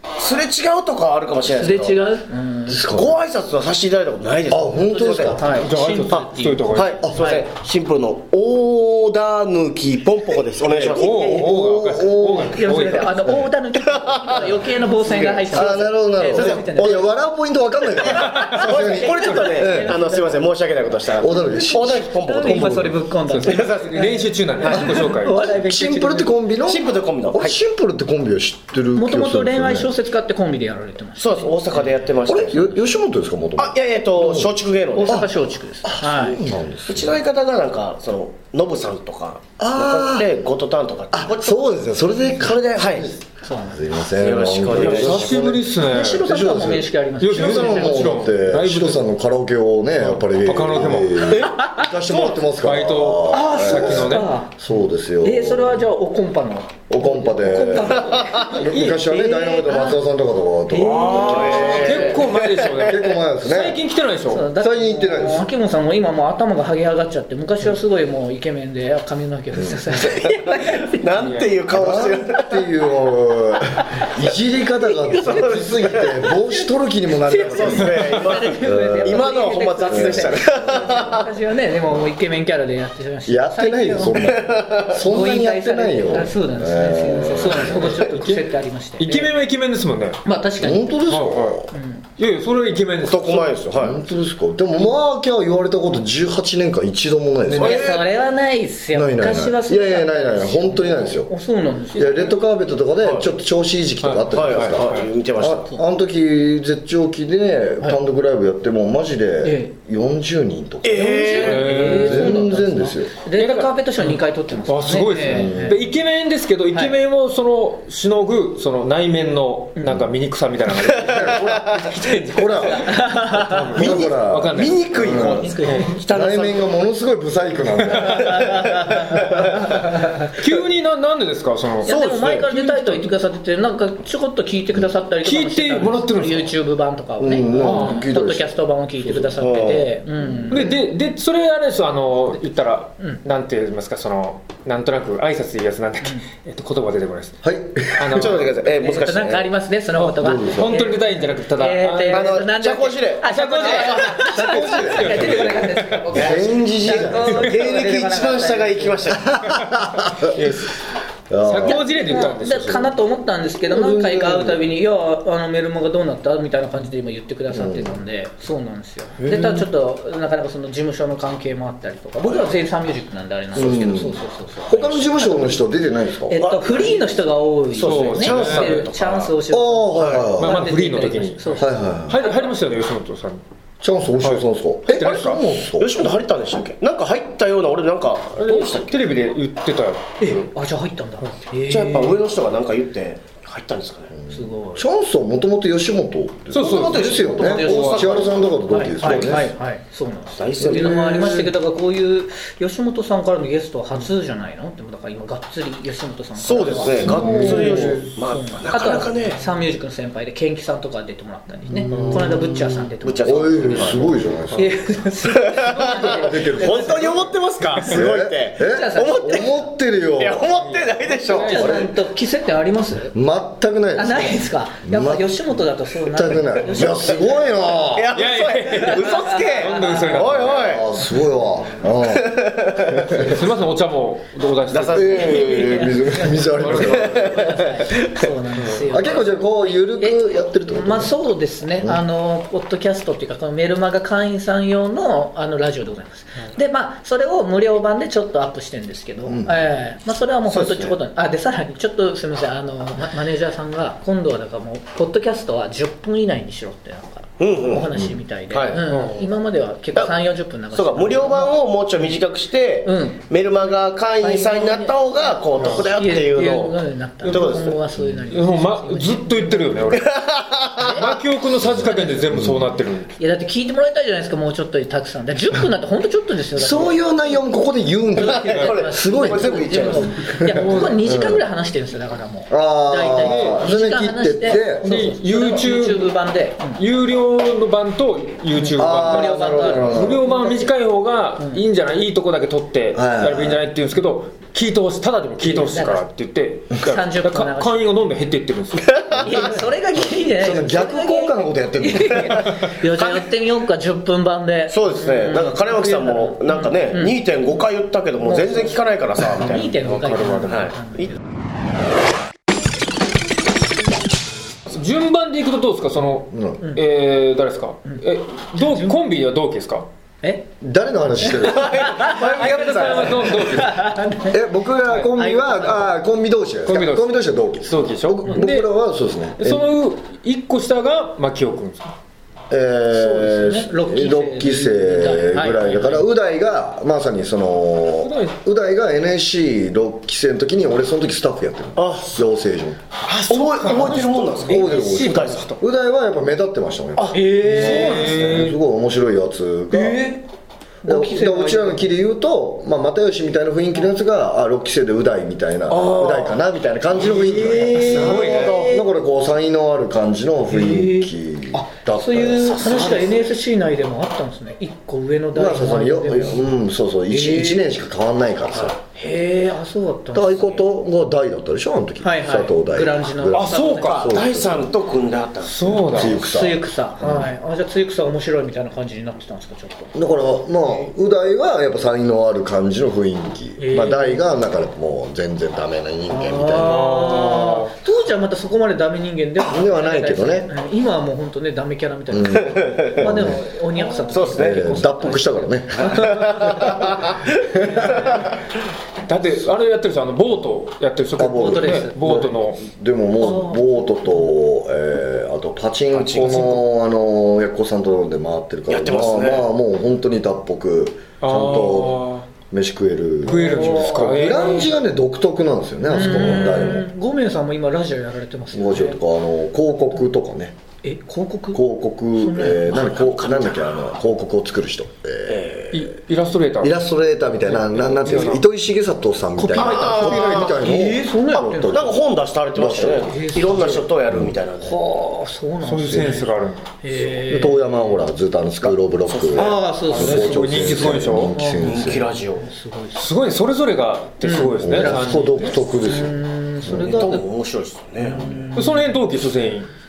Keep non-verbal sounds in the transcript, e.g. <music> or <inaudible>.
すれ違うとかはあるかもしれないすれですけ違どう、うんいですかご挨拶はさせていただいたことないですあ本当ですかはいじゃあ挨拶しといた方がはいいい、すみません、シンプルの大田抜きポンポコです。お願いします。おおおがおがいやそおれでがあの大田の余計な防線が入ってああなるほどなるほえーそれみたいなどいや笑うポイントわかんないからさすがに <laughs> これちょっとね、あのすみません、申し訳ないことしたら。大田抜き大田抜きポンポなコんで今それぶっ込んだんですか練習中なんで自己紹介お笑い勉強中シンプルってコンビのシンプルってコンビの俺シンプルってコンビは知ってる気がするんもですとよねもと恋愛小説家ってコンビでやられてましたそうです、大阪でやってましあれた。よ吉本ですかもともあ、いや、えっと、松竹芸能大です。阪松竹ですはいとなんですうちの相方がなんか、その、ノブさんとか、あーで、ゴトタンとかって。あそうですねそれでそれで、はい。そうなんですすいませんよろしくお願いしま久すしぶりっすね白さんとはもう面識ありますよよしヒロさんはもちろもんうだライってブヒロさんのカラオケをねやっぱりあカラオケもえー行かしてもらってますからバイト先のねそうですよえーそれはじゃあおコンパのおコンパで昔はねダイナマイトの松田さんとかとかと結構前でしょうね結構前ですね最近来てないでしょ最近行ってないですもう秋元さんも今もう頭がはげ上がっちゃって昔はすごいもうイケメンで髪の毛をささなんていう顔してる。っていういじり方が雑すぎて帽子取る気にもなれなかそうっですたね、 <laughs> 今のはほんま雑でしたね。昔はねでももうイケメンキャラでやってましたやってないよそんなそんなにやってないよあそうなんですね、すいませんそうなんですここちょっと癖ってありましてイケメンはイケメンですもんねまあ確かに本当ですかはいはいいやいやそれはイケメンです男前ですよ、はい。本当ですかでもマーキャー言われたこと18年間一度もないですいやそれはないっすよないない昔はないそいうやいやないないない本当にないですよあそうなんですいよやレッドカーペットとかでちょっと調子いい時期とかあったじゃはい、ないですかはい、はい、見てました。ああの時絶頂期でね単独ライブやってもマジでえ40人とかええーそうなん全だ然ですよレッドカーペット賞2回取ってますからあすごいですえねでイケメンですけどイケメンをそのしのぐその内面のなんか醜さみたいなのが出てきてんじゃんほらだ見にわかかんならい見にくい方です。汚内面がものすごいブサイクなんで急にななんでですかそのえいやでも前から出たいと言ってくださっててなんかちょこっと聞いてくださったりとかもしてた聞いてもらってるんです YouTube 版とかをねうんうんあ聞ーいたりしてポッドキャスト版を聞いてくださっててうんでででそれあれですよあの言ったら、なんて言いますかそのなんとなく挨拶いいやつなんだっけ、 <laughs> えっと言葉出てこないです <laughs> はいあちょっと待ってください。えー、難しいえっとね。なんかありますねその言葉本当に出たいんじゃなくてただ、えーとえあーのとなんだっけ社交辞令あ社交辞令社 <laughs> 交辞令出てこなかったです僕全時代芸歴一番下が行きました。あー社交辞令で言ったんですよだかなと思ったんですけど、何回か会うたびに、いや、あのメルマガどうなったみたいな感じで今言ってくださってたんで、そうなんですよ。で、ただちょっと、なかなかその事務所の関係もあったりとか、僕らは全員サンミュージックなんであれなんですけど、そうそうそうそう。他の事務所の人出てないんですかえっと、フリーの人が多いですそうよそね。うチャンスさんとかチャンスをしああはいはいはいまあまあフリーの時にそうはいは入り入りましたよね吉本さんいチャンス大城さんですか入ってないですかあれそうなんです吉本入ったんでしたっけなんか入ったような俺なんかどうしたっけテレビで言ってたよえあ、じゃあ入ったんだ。えじゃあやっぱ上の人がなんか言って入ったんですかねすごい。かチャンスはもともと吉本そうそうもともとですよね元々です大原さんとかと同期ですはよいはいねはい、そうなんです。大そ先う輩いうのもありましたけど、だからこういう吉本さんからのゲストは初じゃないの？でもだから今がっつり吉本さんからそうはですねがっつり吉本まあなあとかなはかねサンミュージックの先輩でケンキさんとか出てもらったりね、この間ブッチャーさん出てもらったブッチャーさんり。おいすごいじゃないですかえー本当に思ってますかすごいってえじゃあさ思って思ってるよいや思ってないでしょブッチャーさんと喫茶店あります？全くないであすないですか。やっぱ吉本だとそうな全くないい吉や本すごいなやいいやいやいや嘘や嘘つけどんどん嘘になっておいおいあすごいわうんすみませんお茶もどう出し出さてずええ水水ありますよそうなんですよ。あ結構じゃあこう緩くやってるってことまあそうですね、あのポッドキャストっていうかこのメルマガ会員さん用のあのラジオでございます、でまあそれを無料版でちょっとアップしてるんですけど、ええまあ、それはもう本当ちょこっとあでさらにちょっとすみませんあのママネージャーさんが今度はだからもうポッドキャストは10分以内にしろってなんかお話みたいで、はいうん今までは結構3 4 0分流してたそうか無料版をもうちょい短くして、うんメルマガ会員さんになった方がこう得だよっていうのを、になったってことですね今後はそういうのにもう、ま、ずっと言ってるよね俺マキオ君のさじ加減で全部そうなってるいやだって聞いてもらいたいじゃないですかもうちょっとたくさんで10分なんて本当ちょっとですよだってそういう内容もここで言うんだこれすごいこれ全部言っちゃいますいや、ここ2時間ぐらい話してるんですよ、だからもう。あー大体2時間話して、それで切そうってってそうで YouTube YouTube 版で、うん有料の版と YouTube 版あとーなるほどなるほ無ど料版は短い方がいいんじゃない、いいとこだけ取ってやればいいんじゃないって言うんですけど、聞いてほしい、ただでも聞いてほしいからって言って、 30分か会員がどんどん減っていってるん <laughs> ですよ。いや、それが原因じゃないその逆効果のことやってるのいやじゃあやってみようか、10分版で。そうですね、なんか金脇さんもなんかね、2.5回言ったけどもう全然聞かないからさみたい2.5回かな、な。はい、順番でいくとどうですか、その、えー誰ですか、え同期コンビは同期ですかえ誰の話してる相方さんは同同期です <laughs> <laughs> え僕らコンビはあーコンビ同士ですかコンビ同士コンビ同士は同期です同期でしょ僕僕らはそうですねでその一個下が牧尾君ですかえーそうですね6期生ぐらいだからう大がまさにそのう大が NSC6 期生の時に俺その時スタッフやってるあ養成所覚え覚えてるもんなんですか覚えてる覚えてるう大さんとう大はやっぱ目立ってましたねあすごい面白いやつが、だ六期生のうちらの期で言うと、まあ、又吉みたいな雰囲気のやつがあ6期生でう大みたいなう大かなみたいな感じの雰囲気のやつなだからこう才能ある感じの雰囲気だったそういう話が NSC 内でもあったんですね。1個上のまあ大そうそうよでも。うん、そうそう 1, 一年しか変わんないからさへえ、あ、そうだったんだからです相ね。方が大だったでしょあの時、はいはい佐藤大グランジのあそうかそう大さんと組んであったんですそうだつゆくさつゆ草。はい。あ、じゃあつゆ草面白いみたいな感じになってたんですか、ちょっと。だからまあう大はやっぱ才能ある感じの雰囲気、えーまあ大がだからもう全然ダメな人間みたいなあー当時はまたそこまでダメ人間でもではないけどねうん今はもう本当ねダメキャラみたいな、まあでも鬼奴さんとそうですねえー脱北したからねだってあれやってる人あのボートやってる人あボートねレースボートのでももうボートと、えーあとパチンコのあの親子さんと飲んで回ってるからやってますねまあ、まあもう本当に脱北ちゃんと飯食える食えるんですかグランジがね独特なんですよねあそこの台も5名さんも今ラジオやられてますよ五ね条とかあの広告とかねえ広告広告そんなえーなんこうなんだっけあの広告を作る人、えイイラストレーターイーラストレーターみたいなななんていうんですか糸井重里さんみたいなコピーライターコピーライえーそんなやってんなんか本出してあれてましたよねいろんな人とやるみたいなねはあそうなんそういでうすねセンスがあるんだへで遠山はほらずっとあのスクール・オブ・ロックああそうですねすごい人気すごいでしょ人気先人気生ラジオすごいそれぞれがってすごいですね、ラスト独特ですよそれが多分面白いですよねその辺同期です全員